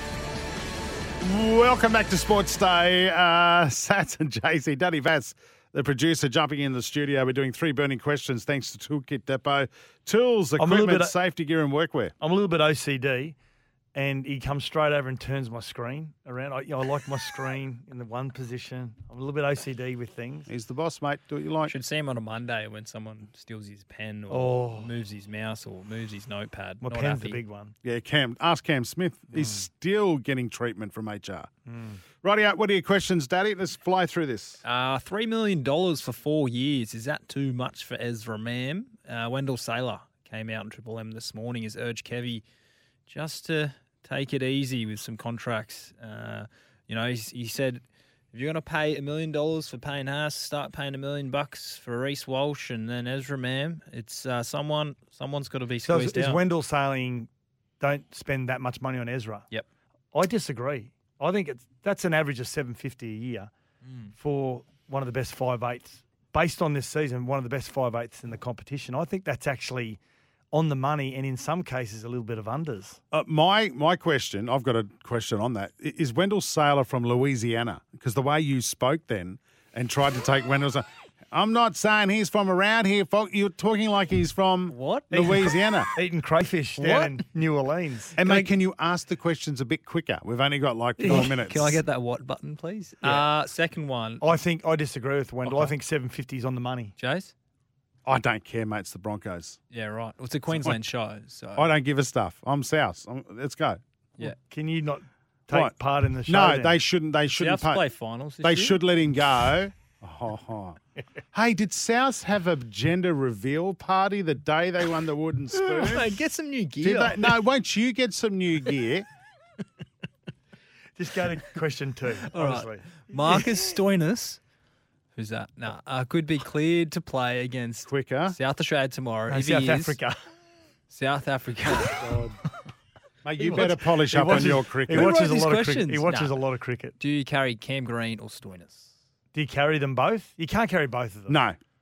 Welcome back to Sports Day. Uh, Sats and JC, Daddy Vass, the producer, jumping in the studio. We're doing three burning questions thanks to Toolkit Depot. Tools, I'm a little equipment, bit- safety gear, and workwear. I'm a little bit OCD, and he comes straight over and turns my screen around. I, you know, I like my screen in the one position. I'm a little bit OCD with things. He's the boss, mate. Do what you like. Should see him on a Monday when someone steals his pen or Oh. moves his mouse or moves his notepad. My Not pen's happy. the big one. Yeah, Cam. Ask Cam Smith. He's Mm. still getting treatment from HR. Righty out. What are your questions, Daddy? Let's fly through this. Uh, $3 million for four years. Is that too much for Ezra Mam? Uh, Wendell Sailor came out in Triple M this morning, has urged Kevy just to take it easy with some contracts. Uh, you know, he's, he said, if you're going to pay a million dollars for Payne Haas, start paying a million bucks for Reece Walsh and then Ezra Mam. It's uh, someone, someone's got to be So is, squeezed is. Wendell saying, don't spend that much money on Ezra? Yep. I disagree. I think it's that's an average of 750 a year for one of the best five eighths. Based on this season, one of the best five eighths in the competition. I think that's actually on the money and in some cases a little bit of unders. Uh, my my question. I've got a question on that. Is Wendell Sailor from Louisiana? Because the way you spoke then and tried to take Wendell's. I'm not saying he's from around here, folk. You're talking like he's from What? Louisiana. Eating crayfish down What? in New Orleans. And mate, can you ask the questions a bit quicker? We've only got like four minutes. Can I get that what button, please? Uh, second one, I think I disagree with Wendell. I think 750 is on the money. Jace? I don't care, mate. It's the Broncos. Yeah, right. Well, it's a Queensland show, so I don't give a stuff. I'm South. I'm, let's go. yeah. Can you not take What? part in the show? No, then? they shouldn't. They shouldn't Souths pay. play finals. This They year? should let him go. Oh, oh. hey, did South have a gender reveal party the day they won the wooden spoon? Mate, get some new Did gear. they? No, won't you get some new gear? Just go to question two, All right. honestly. Marcus Stoinis, who's that? No, uh, could be cleared to play against Quicker. South Australia tomorrow. No, if South he is, Africa. South Africa. Mate, you better polish up on your cricket. He Who watches wrote a these lot of cricket. questions? He watches Nah. a lot of cricket. Do you carry Cam Green or Stoinis? Do you carry them both? You can't carry both of them. No,